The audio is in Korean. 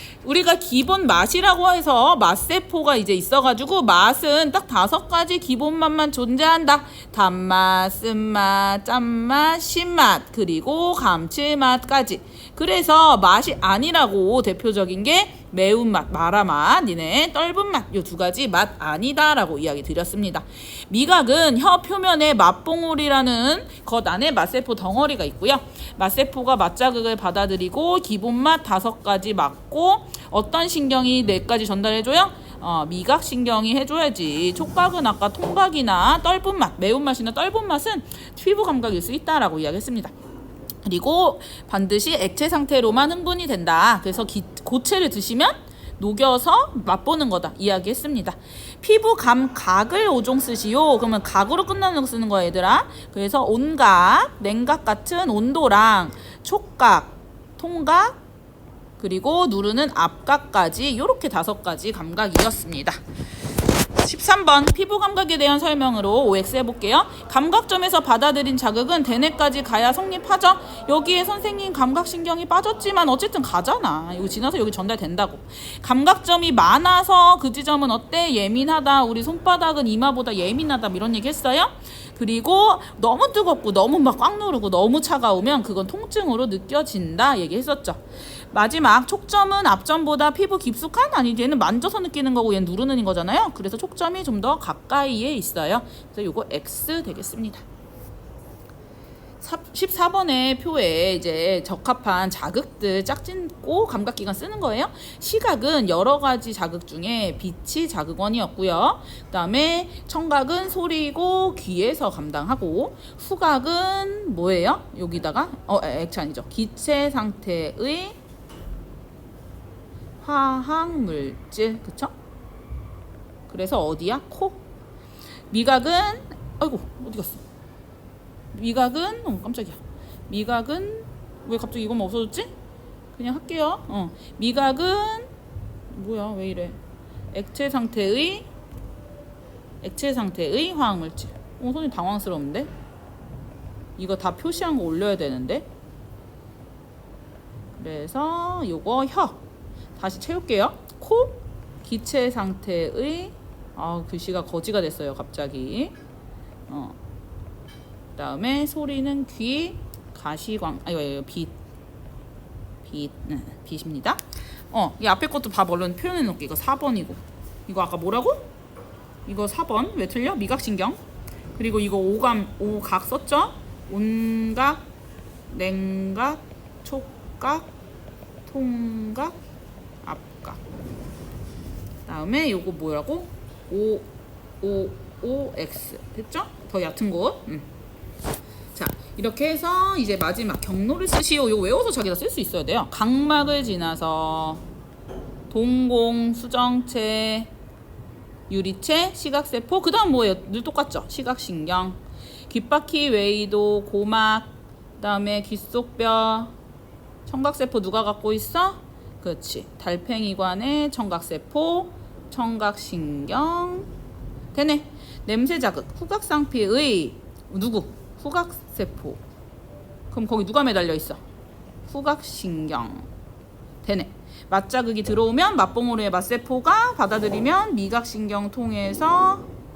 우리가 기본 맛이라고 해서 맛세포가 이제 있어가지고 맛은 딱 다섯 가지 기본 맛만 존재한다. 단맛, 쓴맛, 짠맛, 신맛, 그리고 감칠맛까지. 그래서 맛이 아니라고 대표적인 게 매운맛, 마라맛, 니네 떫은 맛, 요 두 가지 맛 아니다라고 이야기 드렸습니다. 미각은 혀 표면에 맛봉울이라는 것 안에 맛세포 덩어리가 있고요. 맛세포가 맛자극을 받아들이고 기본 맛 다섯 가지 맞고 어떤 신경이 뇌까지 전달해줘요? 어, 미각 신경이 해줘야지. 촉각은 아까 통각이나 떫은 맛, 매운맛이나 떫은 맛은 피부 감각일 수 있다라고 이야기했습니다. 그리고 반드시 액체 상태로만 흥분이 된다. 그래서 기, 고체를 드시면 녹여서 맛보는 거다 이야기했습니다. 피부 감 각을 5종 쓰시오. 그러면 각으로 끝나는 거 쓰는 거야 얘들아. 그래서 온각, 냉각 같은 온도랑 촉각, 통각, 그리고 누르는 앞각까지 이렇게 다섯 가지 감각이었습니다. 13번 피부 감각에 대한 설명으로 OX 해볼게요. 감각점에서 받아들인 자극은 대뇌까지 가야 성립하죠. 여기에 선생님 감각신경이 빠졌지만 어쨌든 가잖아. 이거 지나서 여기 전달된다고. 감각점이 많아서 그 지점은 어때? 예민하다. 우리 손바닥은 이마보다 예민하다. 뭐 이런 얘기 했어요. 그리고 너무 뜨겁고 너무 막 꽉 누르고 너무 차가우면 그건 통증으로 느껴진다 얘기했었죠. 마지막 촉점은 앞점보다 피부 깊숙한 아니 얘는 만져서 느끼는 거고 얘는 누르는 거잖아요. 그래서 촉점이 좀 더 가까이에 있어요. 그래서 요거 X 되겠습니다. 14번의 표에 이제 적합한 자극들 짝짓고 감각기관 쓰는 거예요. 시각은 여러 가지 자극 중에 빛이 자극원이었고요. 그 다음에 청각은 소리고 귀에서 감당하고 후각은 뭐예요? 여기다가 어 액체 아니죠. 기체 상태의 화학 물질 그쵸? 그래서 어디야? 코. 미각은 아이고 어디 갔어? 미각은 어 깜짝이야. 미각은 왜 갑자기 이것만 없어졌지? 그냥 할게요. 어 미각은 뭐야 왜 이래? 액체 상태의 액체 상태의 화학 물질. 어 손이 당황스러운데? 이거 다 표시한 거 올려야 되는데. 그래서 요거 혀 다시 채울게요. 코 기체 상태의 아 글씨가 거지가 됐어요 갑자기. 어. 그다음에 소리는 귀, 가시광, 아이고 이거 빛, 빛, 네, 빛입니다. 어, 이 앞에 것도 봐 얼른 표현해 놓을게. 이거 4번이고. 이거 아까 뭐라고? 이거 4번 왜 틀려? 미각신경. 그리고 이거 오감, 오각 썼죠? 온각, 냉각, 촉각, 통각. 다음에 요거 뭐라고? O, O, O, X. 됐죠? 더 얕은 곳. 음. 자, 이렇게 해서 이제 마지막 경로를 쓰시오. 이거 외워서 자기가 쓸 수 있어야 돼요. 각막을 지나서 동공, 수정체, 유리체, 시각세포. 그 다음 뭐예요? 늘 똑같죠? 시각신경. 귓바퀴 웨이도, 고막, 그 다음에 귓속뼈, 청각세포 누가 갖고 있어? 그렇지. 달팽이관의 청각세포, 청각신경. 되네. 냄새 자극, 후각상 피의 누구? 후각세포. 그럼 거기 누가 매달려 있어? 후각신경. 되네. 맛자극이 들어오면 맛봉으로의 맛세포가 받아들이면 미각신경 통해서